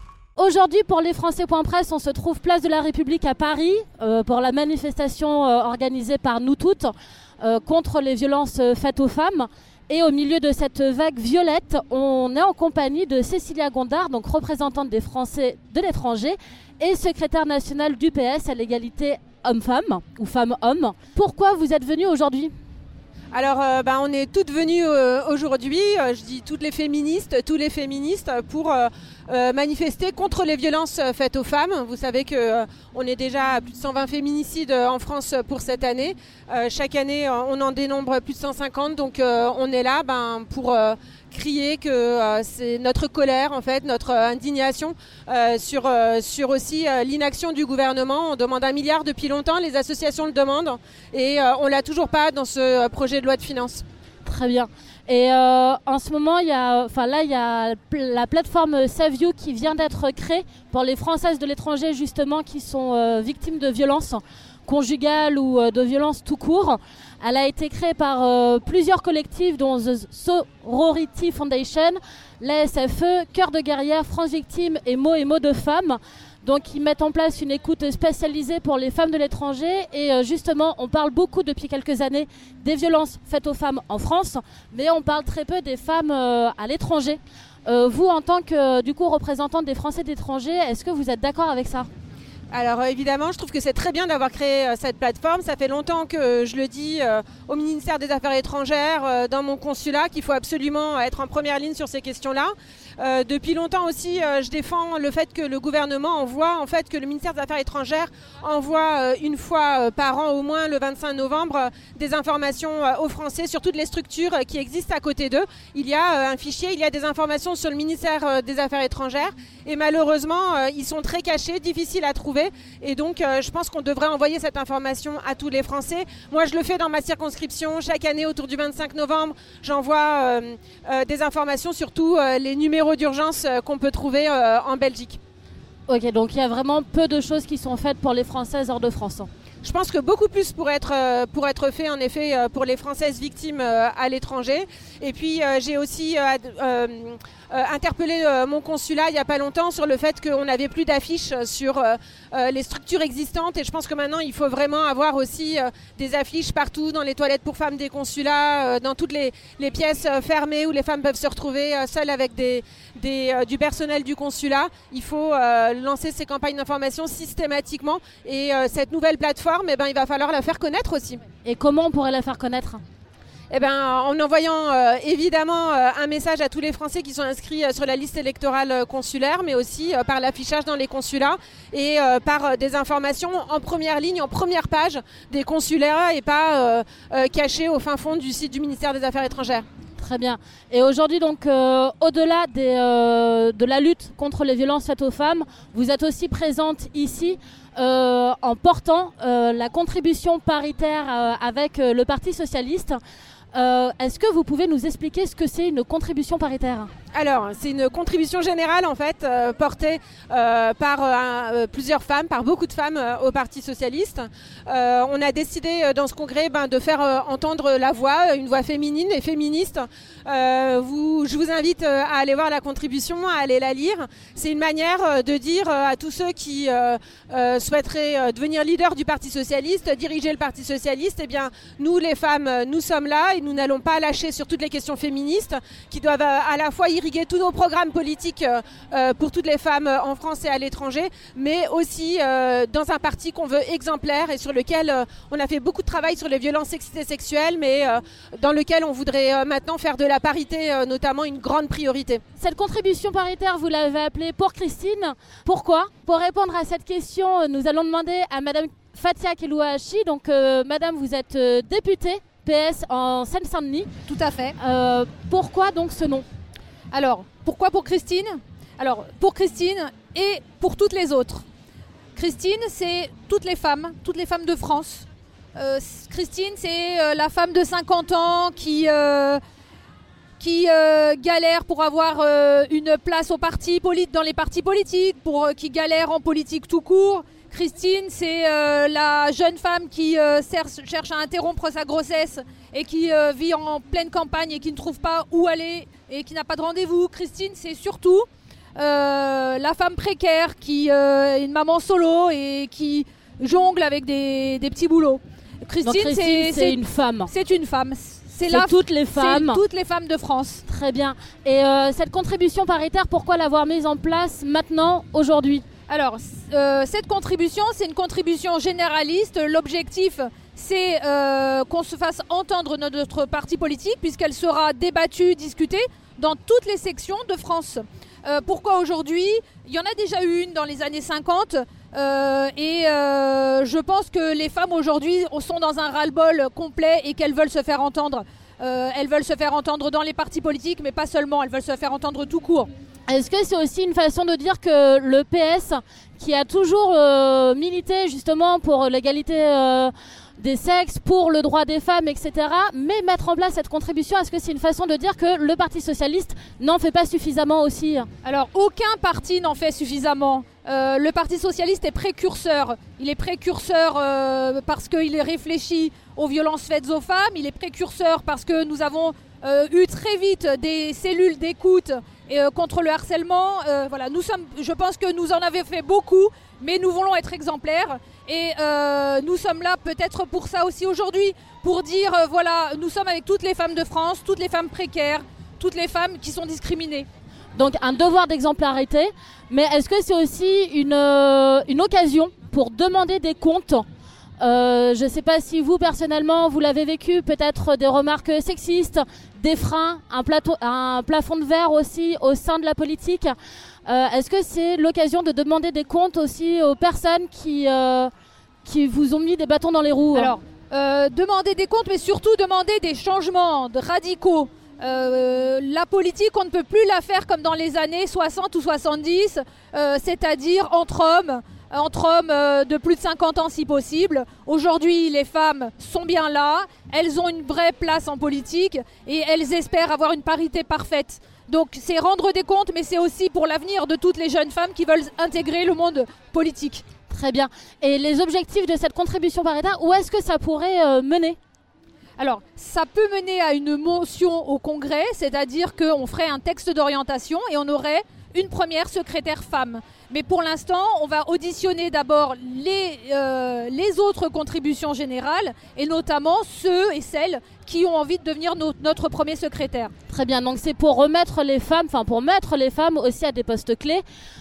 Aujourd'hui, pour les Français.presse, on se trouve place de la République à Paris euh, pour la manifestation euh, organisée par nous toutes euh, contre les violences faites aux femmes. Et au milieu de cette vague violette, on est en compagnie de Cécilia Gondard, donc représentante des Français de l'étranger et secrétaire nationale du PS à l'égalité homme-femme ou femme-homme. Pourquoi vous êtes venue aujourd'hui? Alors, euh, bah, on est toutes venues euh, aujourd'hui, euh, je dis toutes les féministes, tous les féministes, pour manifester contre les violences faites aux femmes. Vous savez que on est déjà à plus de 120 féminicides en France pour cette année. chaque année, on en dénombre plus de 150, donc on est là ben, pour crier que euh, c'est notre colère, en fait, notre indignation euh, sur, euh, sur aussi l'inaction du gouvernement. On demande un milliard depuis longtemps, les associations le demandent, et on l'a toujours pas dans ce projet de loi de finances. Très bien. Et en ce moment, il y a, enfin là, il y a la plateforme Save You qui vient d'être créée pour les Françaises de l'étranger justement qui sont victimes de violences conjugales ou de violences tout court. Elle a été créée par euh, plusieurs collectifs, dont The Sorority Foundation, la SFE, Cœur de guerrière, France Victime et Mots et Mots de Femmes. Donc ils mettent en place une écoute spécialisée pour les femmes de l'étranger et euh, justement on parle beaucoup depuis quelques années des violences faites aux femmes en France, mais on parle très peu des femmes euh, à l'étranger. vous en tant que du coup représentante des Français d'étranger, est-ce que vous êtes d'accord avec ça? Alors évidemment, je trouve que c'est très bien d'avoir créé euh, cette plateforme. Ça fait longtemps que je le dis euh, au ministère des Affaires étrangères, euh, dans mon consulat, qu'il faut absolument être en première ligne sur ces questions-là. Depuis longtemps aussi, je défends le fait que le gouvernement envoie, en fait, que le ministère des Affaires étrangères envoie une fois par an, au moins le 25 novembre, des informations aux Français sur toutes les structures qui existent à côté d'eux. Il y a un fichier, il y a des informations sur le ministère des Affaires étrangères, et malheureusement, ils sont très cachés, difficiles à trouver et donc, euh, je pense qu'on devrait envoyer cette information à tous les Français. Moi, je le fais dans ma circonscription. Chaque année, autour du 25 novembre, j'envoie euh, euh, des informations sur tous les numéros d'urgence qu'on peut trouver en Belgique. Ok, donc il y a vraiment peu de choses qui sont faites pour les Françaises hors de France. Je pense que beaucoup plus pourrait être, euh, pour être fait en effet euh, pour les Françaises victimes euh, à l'étranger. Et puis j'ai aussi interpellé mon consulat il n'y a pas longtemps sur le fait qu'on n'avait plus d'affiches sur les structures existantes. Et je pense que maintenant il faut vraiment avoir aussi des affiches partout dans les toilettes pour femmes des consulats, dans toutes les, pièces fermées où les femmes peuvent se retrouver seules avec du personnel du consulat. Il faut lancer ces campagnes d'information systématiquement. Et cette nouvelle plateforme eh ben, il va falloir la faire connaître aussi. Et comment on pourrait la faire connaître? Eh ben, en envoyant euh, évidemment euh, un message à tous les Français qui sont inscrits euh, sur la liste électorale consulaire, mais aussi par l'affichage dans les consulats et par des informations en première ligne, en première page des consulats et pas cachées au fin fond du site du ministère des Affaires étrangères. Très bien. Et aujourd'hui, donc, au-delà de la lutte contre les violences faites aux femmes, vous êtes aussi présente ici en portant la contribution paritaire avec le Parti socialiste. Est-ce que vous pouvez nous expliquer ce que c'est une contribution paritaire? Alors, c'est une contribution générale en fait euh, portée euh, par euh, plusieurs femmes, par beaucoup de femmes au Parti socialiste. on a décidé dans ce congrès ben, de faire entendre la voix, une voix féminine et féministe. Je vous invite à aller voir la contribution, à aller la lire. C'est une manière de dire à tous ceux qui souhaiteraient devenir leader du Parti socialiste, diriger le Parti socialiste, eh bien, nous les femmes, nous sommes là et nous n'allons pas lâcher sur toutes les questions féministes qui doivent à la fois irriguer tous nos programmes politiques euh, euh, pour toutes les femmes euh, en France et à l'étranger, mais aussi dans un parti qu'on veut exemplaire et sur lequel on a fait beaucoup de travail sur les violences sexistes et sexuelles, mais dans lequel on voudrait maintenant faire de la parité notamment une grande priorité. Cette contribution paritaire, vous l'avez appelée pour Christine. Pourquoi? Pour répondre à cette question, nous allons demander à Madame Fatia Kelouachi. Donc, Madame, vous êtes députée PS en Seine-Saint-Denis. Tout à fait. pourquoi donc ce nom? Alors, pourquoi pour Christine? Alors, pour Christine et pour toutes les autres. Christine, c'est toutes les femmes, toutes les femmes de France. Euh, Christine, c'est euh, la femme de 50 ans qui, euh, galère pour avoir une place au parti dans les partis politiques, qui galère en politique tout court, Christine, c'est la jeune femme qui cherche à interrompre sa grossesse et qui vit en pleine campagne et qui ne trouve pas où aller et qui n'a pas de rendez-vous. Christine, c'est surtout euh, la femme précaire qui euh, est une maman solo et qui jongle avec des, des petits boulots. Christine, Christine, c'est- une femme. c'est une femme. C'est toutes les femmes. toutes les femmes de France. Très bien. Et euh, cette contribution paritaire, pourquoi l'avoir mise en place maintenant, aujourd'hui? Alors, cette contribution, c'est une contribution généraliste. L'objectif, c'est euh, qu'on se fasse entendre notre parti politique, puisqu'elle sera débattue, discutée dans toutes les sections de France. Euh, pourquoi aujourd'hui? Il y en a déjà eu une dans les années 50. euh, et je pense que les femmes aujourd'hui sont dans un ras-le-bol complet et qu'elles veulent se faire entendre. Elles veulent se faire entendre dans les partis politiques, mais pas seulement, elles veulent se faire entendre tout court. Est-ce que c'est aussi une façon de dire que le PS, qui a toujours euh, milité justement pour l'égalité euh, des sexes, pour le droit des femmes, etc., mais mettre en place cette contribution, est-ce que c'est une façon de dire que le Parti socialiste n'en fait pas suffisamment aussi? Alors, aucun parti n'en fait suffisamment. Euh, le Parti socialiste est précurseur. Il est précurseur parce qu'il est réfléchi aux violences faites aux femmes. Il est précurseur parce que nous avons eu très vite des cellules d'écoute euh, contre le harcèlement. Euh, voilà, nous sommes, je pense que nous en avons fait beaucoup, mais nous voulons être exemplaires. Et euh, nous sommes là peut-être pour ça aussi aujourd'hui, pour dire, voilà, nous sommes avec toutes les femmes de France, toutes les femmes précaires, toutes les femmes qui sont discriminées. Donc un devoir d'exemplarité, mais est-ce que c'est aussi une occasion pour demander des comptes Euh, Je ne sais pas si vous personnellement vous l'avez vécu, peut-être des remarques sexistes, des freins, un, plafond de verre aussi au sein de la politique. Euh, est-ce que c'est l'occasion de demander des comptes aussi aux personnes qui, euh, qui vous ont mis des bâtons dans les roues Alors, euh, demander des comptes, mais surtout demander des changements radicaux. La politique, on ne peut plus la faire comme dans les années 60 ou 70, euh, c'est-à-dire entre hommes, entre hommes euh, de plus de 50 ans si possible. Aujourd'hui, les femmes sont bien là, elles ont une vraie place en politique et elles espèrent avoir une parité parfaite. Donc c'est rendre des comptes, mais c'est aussi pour l'avenir de toutes les jeunes femmes qui veulent intégrer le monde politique. Très bien. Et les objectifs de cette contribution paritaire, où est-ce que ça pourrait euh, mener? Alors, ça peut mener à une motion au Congrès, c'est-à-dire qu'on ferait un texte d'orientation et on aurait une première secrétaire femme. Mais pour l'instant, on va auditionner d'abord les, euh, les autres contributions générales et notamment ceux et celles qui ont envie de devenir no- notre premier secrétaire. Très bien, donc c'est pour remettre les femmes, enfin pour mettre les femmes aussi à des postes clés.